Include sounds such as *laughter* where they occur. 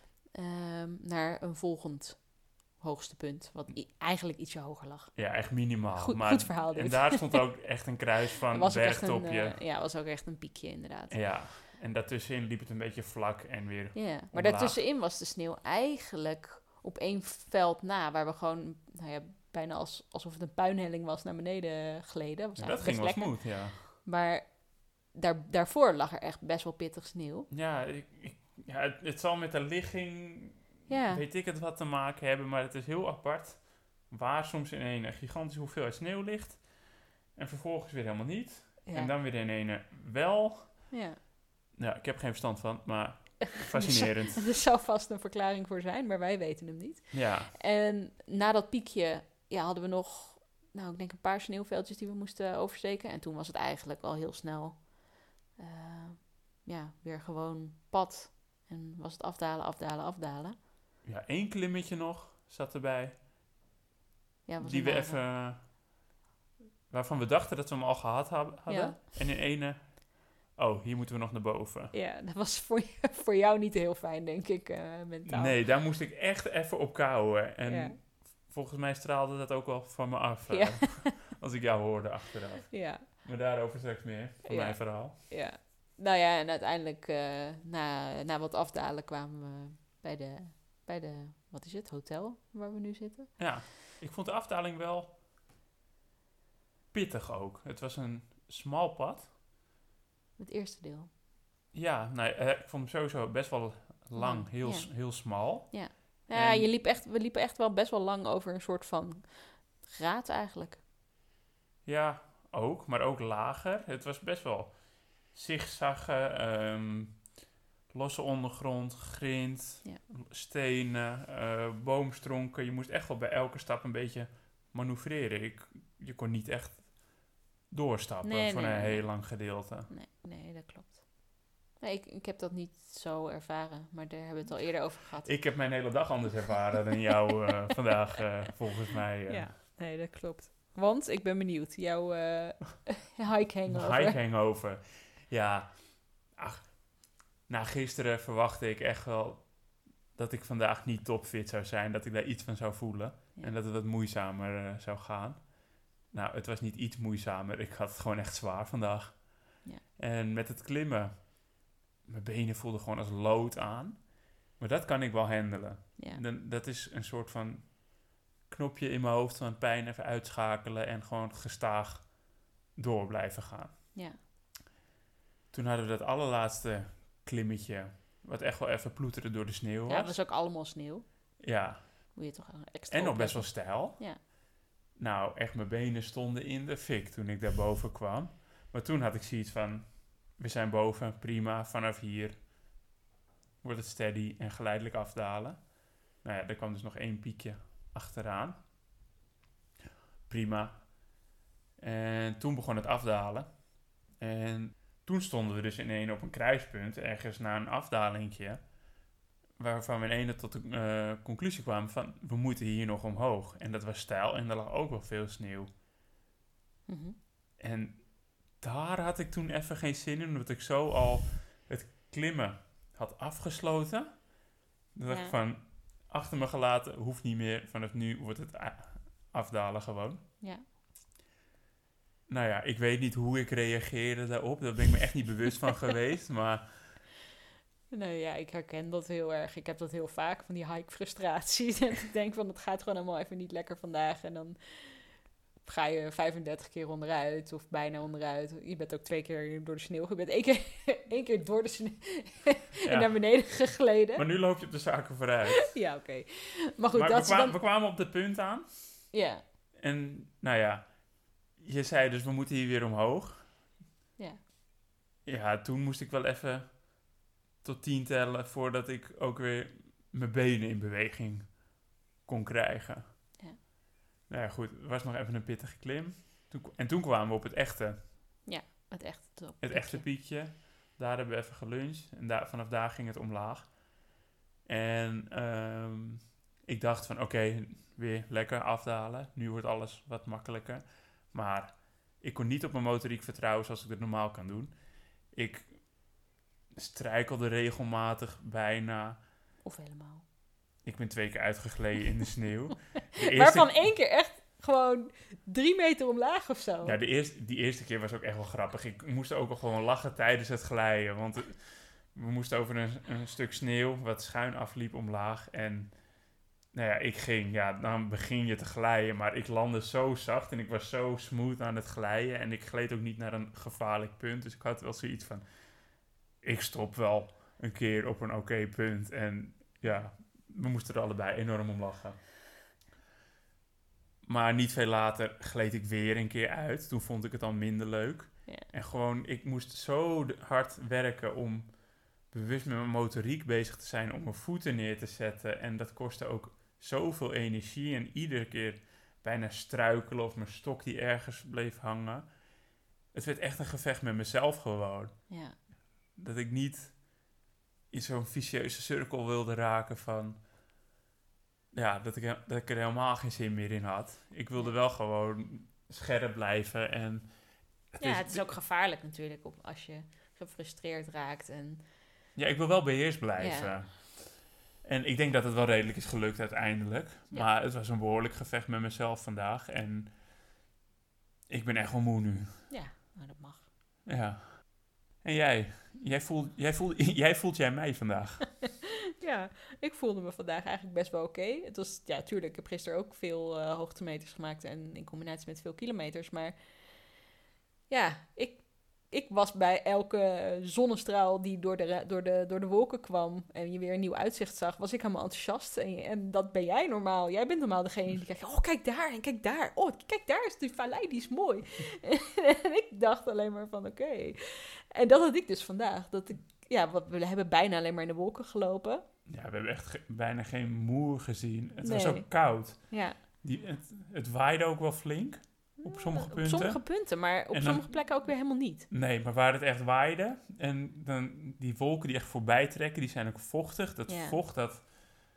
ehm, naar een volgend hoogste punt. Wat i- eigenlijk ietsje hoger lag. Ja, echt minimaal. Goed- maar, goed verhaal dit. En daar stond ook echt een *laughs* kruis Er van was ook echt een, bergtopje. eh, ja, was ook echt een piekje inderdaad. ja, en daartussenin liep het een beetje vlak en weer... Ja, maar Omlaag. daartussenin was de sneeuw eigenlijk op één veld na, waar we gewoon, nou ja, bijna als, alsof het een puinhelling was naar beneden gleden. Was dat eigenlijk ging best wel lekker. smooth, ja. Maar daar, daarvoor lag er echt best wel pittig sneeuw. Ja, ik, ik- ja het, het zal met de ligging, Ja. weet ik het wat te maken hebben, maar het is heel apart waar soms in een gigantische hoeveelheid sneeuw ligt en vervolgens weer helemaal niet. En Ja, dan weer in een wel. ja. *laughs* Ja, ik heb geen verstand van, maar fascinerend. er zou vast een verklaring voor zijn, maar wij weten hem niet. Ja, En na dat piekje ja, hadden we nog, nou, ik denk een paar sneeuwveldjes die we moesten oversteken. En toen was het eigenlijk al heel snel eh, ja, weer gewoon pad. En was het afdalen, afdalen, afdalen. ja één klimmetje nog zat erbij. Ja, was die een we rare. even... Waarvan we dachten dat we hem al gehad hab- hadden. Ja. En in ene... Oh, hier moeten we nog naar boven. Ja, dat was voor, *laughs* voor jou niet heel fijn, denk ik, eh, mentaal. Nee, daar moest ik echt even op kauwen. En Ja. volgens mij straalde dat ook wel van me af. eh, *laughs* Ja. als ik jou hoorde achteraf. Ja, Maar daarover straks meer. Van Ja. mijn verhaal. ja. Nou ja, en uiteindelijk, eh, na, na wat afdalen, kwamen we bij de, bij de, wat is het, hotel waar we nu zitten. Ja, ik vond de afdaling wel pittig ook. Het was een smal pad. Het eerste deel. Ja, nee, eh, ik vond hem sowieso best wel lang, heel, ja. s- heel smal. Nou ja, En- je liep echt, we liepen echt wel best wel lang over een soort van graad eigenlijk. Ja, ook, maar ook lager. Het was best wel zigzaggen, ehm, losse ondergrond, grind, Ja. stenen, eh, boomstronken. Je moest echt wel bij elke stap een beetje manoeuvreren. Ik, je kon niet echt doorstappen Nee, voor nee, een nee, heel nee. lang gedeelte. Nee, nee dat klopt. Nee, ik, ik heb dat niet zo ervaren, maar daar hebben we het al eerder over gehad. Ik heb mijn hele dag anders ervaren dan jou eh, vandaag, eh, volgens mij. eh, Ja, nee, dat klopt. Want ik ben benieuwd, jouw eh *laughs* hike hangover. Hike hangover. Ja. Ach, na gisteren verwachtte ik echt wel dat ik vandaag niet topfit zou zijn. Dat ik daar iets van zou voelen. Ja. En dat het wat moeizamer eh, zou gaan. Nou, het was niet iets moeizamer. Ik had het gewoon echt zwaar vandaag. Ja. En met het klimmen. Mijn benen voelden gewoon als lood aan. Maar dat kan ik wel handelen. Ja. Dan, dat is een soort van knopje in mijn hoofd van pijn even uitschakelen en gewoon gestaag door blijven gaan. Ja. Toen hadden we dat allerlaatste klimmetje, wat echt wel even ploeteren door de sneeuw ja, was. het was ook allemaal sneeuw. Ja, Moet je toch wel extra en nog opletten. best wel stijl. Ja. Nou, echt mijn benen stonden in de fik toen ik daarboven kwam. Maar toen had ik zoiets van, we zijn boven, prima, vanaf hier wordt het steady en geleidelijk afdalen. Nou ja, er kwam dus nog één piekje achteraan. Prima. En toen begon het afdalen. En toen stonden we dus ineen op een kruispunt, ergens na een afdalingje. Waarvan we ineens tot de eh, conclusie kwamen van, we moeten hier nog omhoog. En dat was stijl en er lag ook wel veel sneeuw. Mhm. En daar had ik toen even geen zin in, omdat ik zo al het klimmen had afgesloten. Dan dacht Ja. ik van, achter me gelaten, hoeft niet meer. Vanaf nu wordt het a- afdalen gewoon. Ja. Nou ja, ik weet niet hoe ik reageerde daarop. Daar ben ik me echt niet bewust *laughs* van geweest. Maar Nou ja, ik herken dat heel erg. Ik heb dat heel vaak, van die hike-frustratie. *laughs* dat ik denk van, het gaat gewoon allemaal even niet lekker vandaag. En dan ga je 35 keer onderuit, of bijna onderuit. Je bent ook twee keer door de sneeuw. Je bent één keer, *laughs* één keer door de sneeuw en ja. naar beneden gegleden. Maar nu loop je op de zaken *laughs* vooruit. Ja, oké. Maar goed, maar dat we, ze kwamen, dan... we kwamen op dit punt aan. Ja, En nou ja, je zei dus we moeten hier weer omhoog. Ja. Ja, toen moest ik wel even tot tien tellen voordat ik ook weer mijn benen in beweging kon krijgen. Ja. Nou ja, goed, het was nog even een pittige klim. Toen, en toen kwamen we op het echte, het echte top. het echte piekje. Daar hebben we even geluncht en daar, vanaf daar ging het omlaag. En ehm, ik dacht van oké, weer lekker afdalen. Nu wordt alles wat makkelijker. Maar ik kon niet op mijn motoriek vertrouwen zoals ik dat normaal kan doen. Ik strijkelde regelmatig bijna. Of helemaal. Ik ben twee keer uitgegleden in de sneeuw. De eerste- Waarvan één keer echt gewoon drie meter omlaag of zo. Ja, de eerste, die eerste keer was ook echt wel grappig. Ik moest ook al gewoon lachen tijdens het glijden. Want eh, we moesten over een, een stuk sneeuw wat schuin afliep omlaag. En nou ja, ik ging. Ja, dan begin je te glijden. Maar ik landde zo zacht en ik was zo smooth aan het glijden. En ik gleed ook niet naar een gevaarlijk punt. Dus ik had wel zoiets van... Ik stop wel een keer op een oké punt. En ja, we moesten er allebei enorm om lachen. Maar niet veel later gleed ik weer een keer uit. Toen vond ik het al minder leuk. Ja. En gewoon, ik moest zo d- hard werken om bewust met mijn motoriek bezig te zijn, om mijn voeten neer te zetten. En dat kostte ook zoveel energie. En iedere keer bijna struikelen of mijn stok die ergens bleef hangen. Het werd echt een gevecht met mezelf gewoon. Ja. Dat ik niet in zo'n vicieuze cirkel wilde raken van... ja, dat ik, dat ik er helemaal geen zin meer in had. Ik wilde wel gewoon scherp blijven en... het ja, het is ook gevaarlijk natuurlijk op, als je gefrustreerd raakt. En, Ja, ik wil wel beheerst blijven. En ik denk dat het wel redelijk is gelukt uiteindelijk. Ja. Maar het was een behoorlijk gevecht met mezelf vandaag. En ik ben echt wel moe nu. ja, nou, dat mag. Ja. En jij? Jij voelt jij, voelt, *laughs* jij, voelt jij mij vandaag? *laughs* Ja, ik voelde me vandaag eigenlijk best wel oké. Het was, ja, tuurlijk, ik heb gisteren ook veel eh, hoogtemeters gemaakt en in combinatie met veel kilometers. Maar ja, ik, ik was bij elke zonnestraal die door de, ra- door, de, door de wolken kwam en je weer een nieuw uitzicht zag, was ik helemaal enthousiast. En, en dat ben jij normaal. Jij bent normaal degene die kijkt, oh kijk daar en kijk daar. Oh kijk daar is die vallei, die is mooi. *laughs* en ik dacht alleen maar van oké. En dat had ik dus vandaag. Dat ik, ja, wat- we hebben bijna alleen maar in de wolken gelopen. Ja, we hebben echt ge- bijna geen moer gezien. Het was Nee. ook koud. Ja. Die, het, het waaide ook wel flink. Op sommige Op punten. sommige punten, maar op En dan- sommige plekken ook weer helemaal niet. Nee, maar waar het echt waaide. En dan die wolken die echt voorbij trekken, die zijn ook vochtig. Dat Ja. vocht, dat...